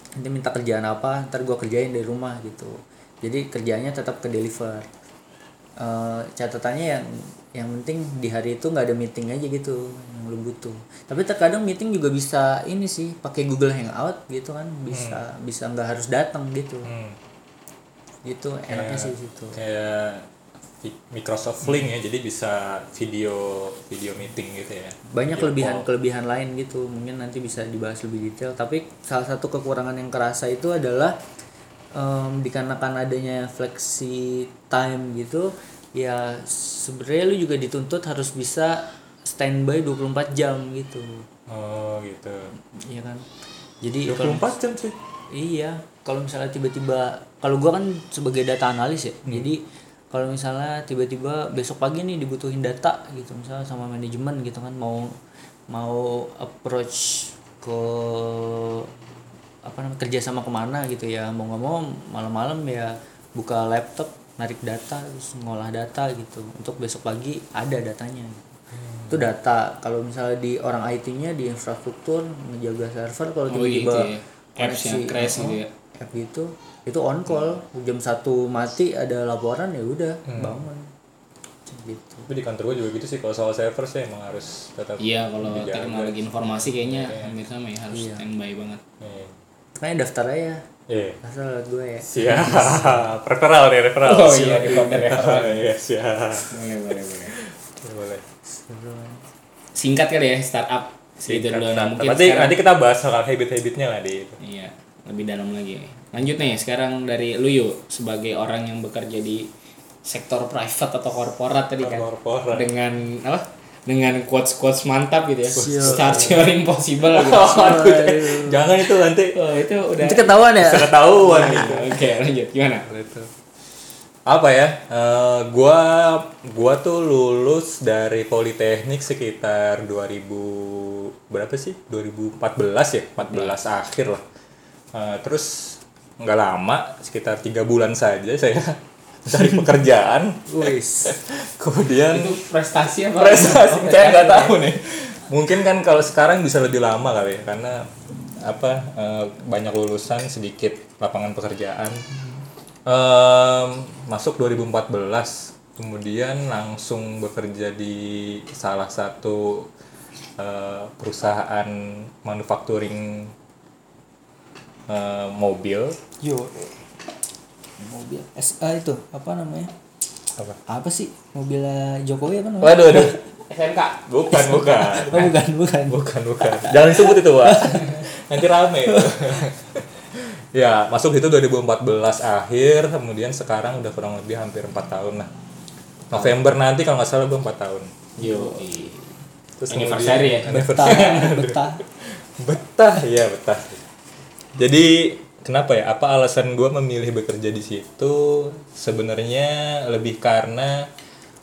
nanti minta kerjaan apa ntar gue kerjain dari rumah gitu. Jadi kerjanya tetap ke deliver. Eh, catatannya yang yang penting di hari itu nggak ada meeting aja gitu yang lu butuh tapi terkadang meeting juga bisa ini sih pakai Google Hangout gitu kan bisa bisa nggak harus datang gitu Hmm. gitu enaknya sih di situ Kayak Microsoft Link ya, jadi bisa video video meeting gitu ya. banyak Video kelebihan call. kelebihan lain gitu mungkin nanti bisa dibahas lebih detail tapi salah satu kekurangan yang kerasa itu adalah em, dikarenakan adanya flexi time gitu ya sebenarnya lu juga dituntut harus bisa standby 24 jam gitu Oh gitu. iya kan jadi kalau 24 jam sih. Iya, kalau misalnya tiba-tiba kalau gua kan sebagai data analis ya. Jadi kalau misalnya tiba-tiba besok pagi nih dibutuhin data gitu misalnya sama manajemen gitu kan mau mau approach ke apa namanya kerja sama ke mana gitu ya mau nggak mau malam-malam ya buka laptop narik data terus ngolah data gitu. Untuk besok pagi ada datanya. Itu data. Kalau misalnya di orang IT-nya di infrastruktur menjaga server kalau Oh, iya, tiba-tiba itu ya. Apps yang koneksi, crash gitu oh, ya. app gitu itu on call. Jam satu mati ada laporan ya udah Hmm. bangun. Gitu. Tapi di kantor gue juga gitu sih. Kalau soal server sih emang harus tetap Iya kalau teknologi informasi kayaknya hampir sama ya harus standby banget. Iya. Makanya daftar aja Iya. asal lewat gue ya Siap. referral nih, referral. Oh, iya, dipakai referral. Iya, siap. Boleh boleh boleh. Boleh. Singkat kali ya startup. Segitu dulu nah, mungkin nanti, sekarang- nanti kita bahas soal habit-habitnya lah di itu. Iya, lebih dalam lagi. Lanjut nih, sekarang dari lu yuk sebagai orang yang bekerja di sektor private atau korporat tadi kan. Korporat. Dengan apa? Dengan quotes quotes mantap gitu ya. Start your impossible gitu. Aduh, jangan itu nanti Oh, itu udah. itu ketahuan ya ketahuan gitu. Oke, lanjut. Gimana? Itu. Apa ya? Eh, gua gua tuh lulus dari Politeknik sekitar 2000 berapa sih? 2014 ya? 14 akhir lah. Eh, terus nggak lama, sekitar tiga bulan saja saya cari pekerjaan. wis. Kemudian Itu prestasi apa? prestasi. Saya nggak tahu nih. Mungkin kan kalau sekarang bisa lebih lama kali ya karena apa eh, banyak lulusan sedikit lapangan pekerjaan. Em, masuk 2014 kemudian langsung bekerja di salah satu eh, perusahaan manufacturing eh, mobil. Yo mobil SA itu apa namanya apa apa sih mobilnya Jokowi apa namanya waduh waduh SMK. bukan bukan oh bukan bukan Bukan, bukan. Jangan disebut itu, Pak. Nanti rame itu. ya, masuk itu 2014 akhir, kemudian sekarang udah kurang lebih hampir 4 tahun lah. November nanti kalau nggak salah gue 4 tahun. Yo. Terus Anniversary ya? betah betah betah ya betah jadi kenapa ya? Apa alasan gue memilih bekerja di situ? Sebenarnya lebih karena